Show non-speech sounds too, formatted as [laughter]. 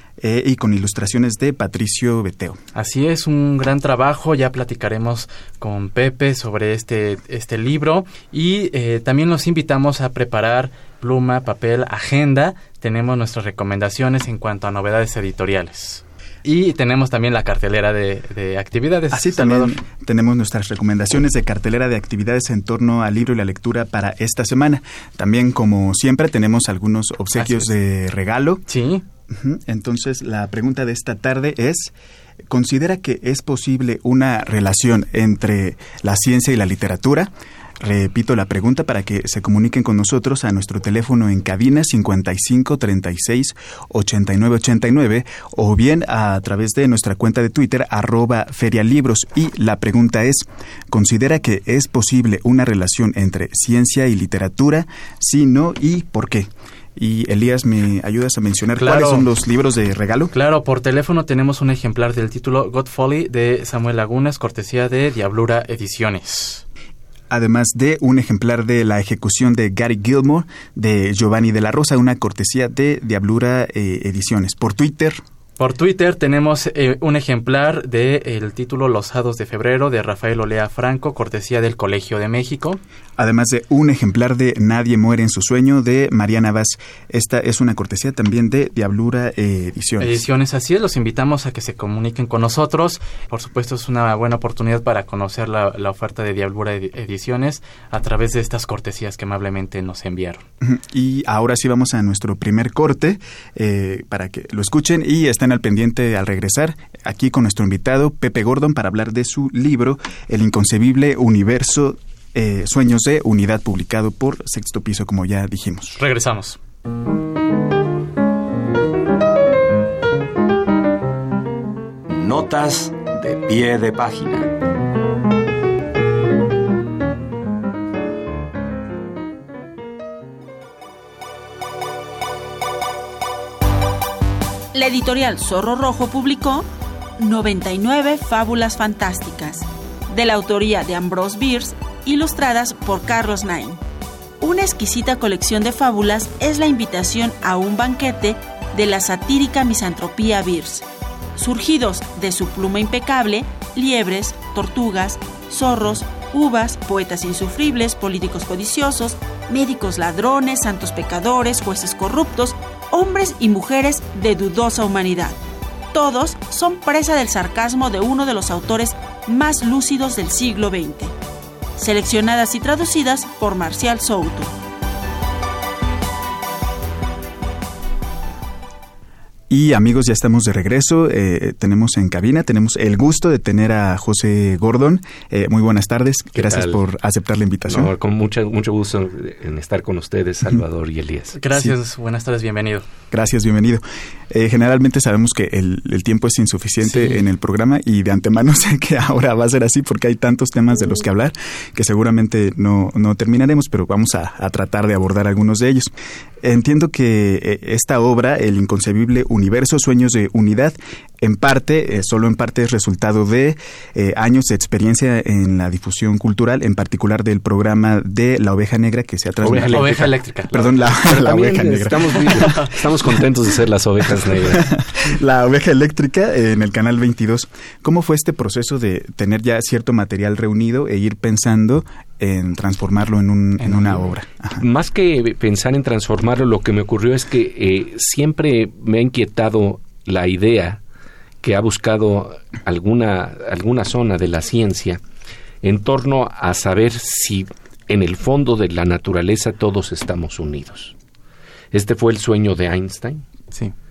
Eh, y con ilustraciones de Patricio Beteo. Así es, un gran trabajo. Ya platicaremos con Pepe sobre este, este libro y eh, también los invitamos a preparar pluma, papel, agenda. Tenemos nuestras recomendaciones en cuanto a novedades editoriales. Y tenemos también la cartelera de, actividades. Así también tenemos nuestras recomendaciones de cartelera de actividades en torno al libro y la lectura para esta semana. También, como siempre, tenemos algunos obsequios de regalo. Sí. Entonces, la pregunta de esta tarde es, ¿considera que es posible una relación entre la ciencia y la literatura? Repito la pregunta para que se comuniquen con nosotros a nuestro teléfono en cabina 55 36 89 89 o bien a través de nuestra cuenta de Twitter arroba ferialibros. Y la pregunta es, ¿considera que es posible una relación entre ciencia y literatura? Si no, ¿y por qué? Y Elías, ¿me ayudas a mencionar cuáles son los libros de regalo? Claro, por teléfono tenemos un ejemplar del título God Folly de Samuel Lagunas, cortesía de Diablura Ediciones. Además de un ejemplar de la ejecución de Gary Gilmore de Giovanni de la Rosa, una cortesía de Diablura eh, Ediciones. Por Twitter, por Twitter tenemos eh, un ejemplar del el título Los Hados de Febrero de Rafael Olea Franco, cortesía del Colegio de México. Además de un ejemplar de Nadie muere en su sueño de Mariana Vaz. Esta es una cortesía también de Diablura Ediciones. Ediciones, así es. Los invitamos a que se comuniquen con nosotros. Por supuesto, es una buena oportunidad para conocer la, oferta de Diablura Ediciones a través de estas cortesías que amablemente nos enviaron. Y ahora sí vamos a nuestro primer corte eh, para que lo escuchen y estén al pendiente al regresar aquí con nuestro invitado Pepe Gordon para hablar de su libro El inconcebible universo eh, Sueños de Unidad publicado por Sexto Piso como ya dijimos. Regresamos. Notas de pie de página. Editorial Zorro Rojo publicó 99 fábulas fantásticas, de la autoría de Ambrose Bierce, ilustradas por Carlos Nain. una exquisita colección de fábulas es la invitación a un banquete de la satírica misantropía Beers. Surgidos de su pluma impecable, liebres, tortugas, zorros, uvas, poetas insufribles, políticos codiciosos, médicos ladrones, santos pecadores, jueces corruptos, hombres y mujeres de dudosa humanidad. Todos son presa del sarcasmo de uno de los autores más lúcidos del siglo XX. Seleccionadas y traducidas por Marcial Souto. Y amigos, ya estamos de regreso. Eh, tenemos en cabina, tenemos el gusto de tener a José Gordon. Eh, muy buenas tardes. Gracias por aceptar la invitación. con mucho, mucho gusto en estar con ustedes, Salvador y Elías. Gracias, buenas tardes, bienvenido. Gracias, bienvenido. Eh, generalmente sabemos que el, tiempo es insuficiente en el programa y de antemano [laughs] sé que ahora va a ser así porque hay tantos temas de los que hablar que seguramente no, no terminaremos, pero vamos a, a tratar de abordar algunos de ellos. Entiendo que esta obra, El inconcebible universo, Sueños de Unidad, en parte, eh, solo en parte es resultado de eh, años de experiencia en la difusión cultural, en particular del programa de La Oveja Negra que se ha transmitido. La oveja eléctrica. Perdón, la, [laughs] oveja negra. Estamos, [laughs] estamos contentos de ser las ovejas negras. [laughs] la oveja eléctrica en el canal 22. ¿Cómo fue este proceso de tener ya cierto material reunido e ir pensando en transformarlo en, un, en una obra? Más que pensar en transformarlo, lo que me ocurrió es que eh, siempre me ha inquietado la idea que ha buscado alguna, alguna zona de la ciencia en torno a saber si en el fondo de la naturaleza todos estamos unidos. Este fue el sueño de Einstein, sí.